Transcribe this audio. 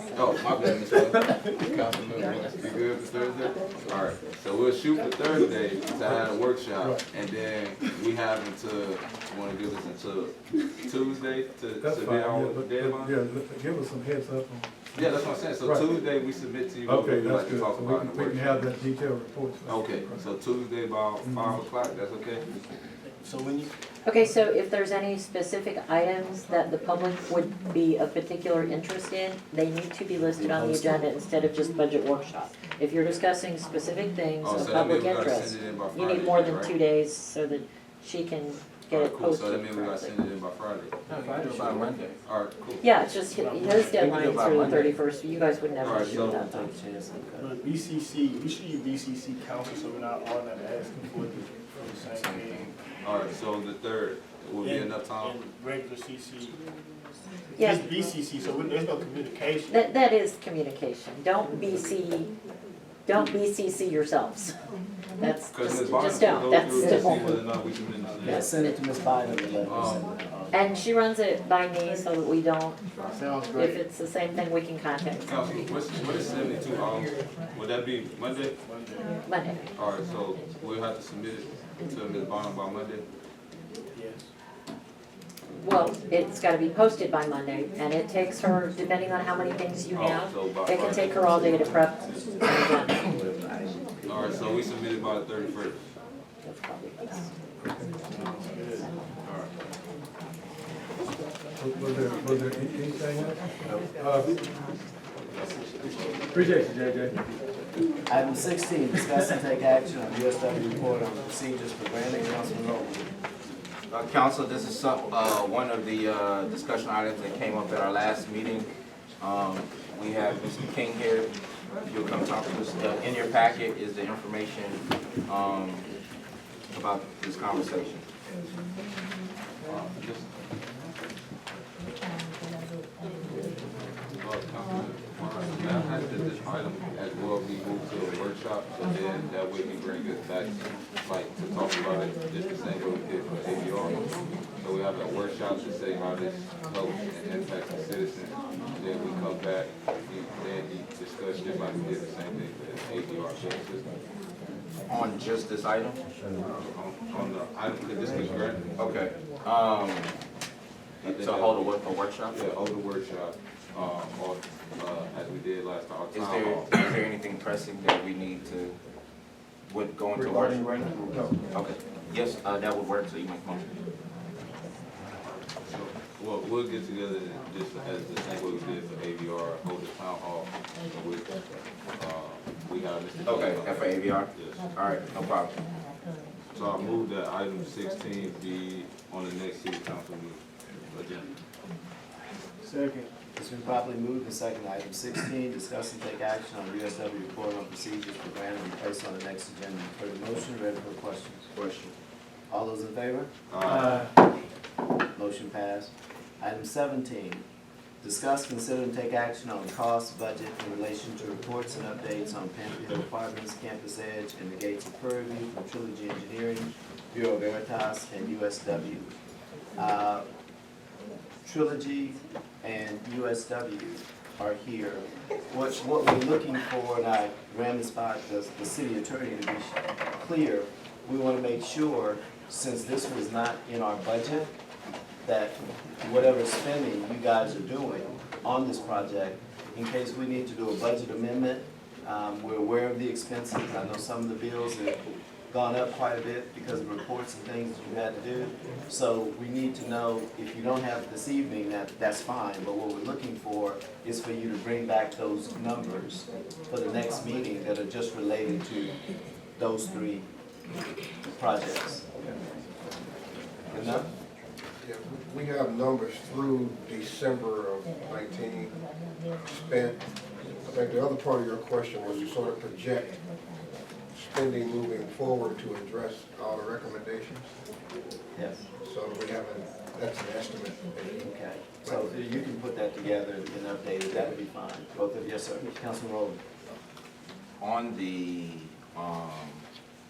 Oh, my bad, Miss Wells. Councilman Wells, you good for Thursday? All right, so we'll shoot for Thursday to have a workshop, and then we have until, want to give us until Tuesday to That's submit fine, yeah, our but, but, deadline? yeah, let- give us some heads up on. Yeah, that's what I'm saying, so Right. Tuesday we submit to you what Okay, we'd that's like good, to so talk we about in can, the we can have Mm-hmm. workshop. that detailed report. for- Okay, so Tuesday about five o'clock, that's okay? So when you, Okay, so if there's any specific items that the public would be of particular interest in, they need to be listed on the agenda instead of just budget workshop. If you're discussing specific things Oh, of so that means public we gotta interest, send it in by Friday, you right? need more than two days so that she can All get right, it cool, so that posted means we gotta correctly. send it in by Friday. no, you do it by Uh, Monday. All right, cool. Yeah, it's just, hi- his deadline is by through the Monday. thirty-first, you guys would never Alright, shoot so- that time. But BCC, we should use BCC council so we're not all that asking for the, for the same thing. All right, so the third will be enough time? And regular CC. Yeah, It's BCC, so we- there's no communication. that, that is communication, don't BC, don't BCC yourselves. That's, Because just, Ms. Bonner just can don't, go that's through it to just see whether or not we can Um, Yeah, understand. send it to Ms. Bynum and let her send it on. And she runs it by me so that we don't, Sounds if it's the same thing, we can contact Council, what's, what is seventy-two hours? Would that be Monday? Monday. All right, so we'll have to submit it to Ms. Bonner by Monday? Yes. Well, it's gotta be posted by Monday, and it takes her, depending on how many things you Oh, have, so by it can Friday. take her all day to prep. All right, so we submit it by the thirty-first. All right. Was was there, was there any- anything else? Uh, Appreciate you, JJ. Item sixteen, discuss and take action on USW report on procedures for granting Councilman Rowland. Uh, Council, this is some, uh, one of the, uh, discussion items that came up at our last meeting. Um, we have Mr. King here, if you'll come talk to us. Uh, In your packet is the information, um, about this conversation. Uh, just- Well, Councilman, Warren, may I ask that this item as well be moved to a workshop, so then that way we bring it back, like, to talk about it, just the same way we did for ABR. So we have a workshop to say how this helps and impacts the citizens, then we come back, we- then we discuss just like we did the same thing for ABR services. On just this item? On, on the item, could this be granted? Okay. Um, I think so that- hold a, wo- a workshop? Yeah, over the workshop, um, or, uh, as we did last time, our Is town there, hall. is there anything pressing that we need to, would go into workshop? Okay, yes, uh, that would work, so you make a motion. So, Well, we'll get together and just as the same way we did for AVR, hold the town hall, and we, uh, we have Mr. Okay, Taylor. and for AVR? Yes. All right, no problem. So I move that item sixteen be on the next city council meeting agenda. Second. It's been properly moved and seconded. Item sixteen, discuss and take action on USW report on procedures for granting and placed on the next agenda. For the motion, ready for questions? Question. All those in favor? Uh, Motion passed. Item seventeen, discuss, consider, and take action on cost budget in relation to reports and updates on Panther Hill Apartments, Campus Edge, and the Gates of Purview from Trilogy Engineering, Bureau of Veritas, and USW. Uh, Trilogy and USW are here. What, what we're looking for, and I ran this by the, the city attorney to be clear, we wanna make sure, since this was not in our budget, that whatever spending you guys are doing on this project, in case we need to do a budget amendment, um, we're aware of the expenses. I know some of the bills have gone up quite a bit because of reports and things that you had to do. So we need to know, if you don't have it this evening, that, that's fine, but what we're looking for is for you to bring back those numbers for the next meeting that are just related to those three projects. Enough? Yeah, we we have numbers through December of nineteen spent. I think the other part of your question was you sort of project spending moving forward to address all the recommendations. Yes. So we haven't, that's an estimate. Okay, so you can put that together and update it, that would be fine. Both of, yes, sir, Councilman Rowland. On the, um,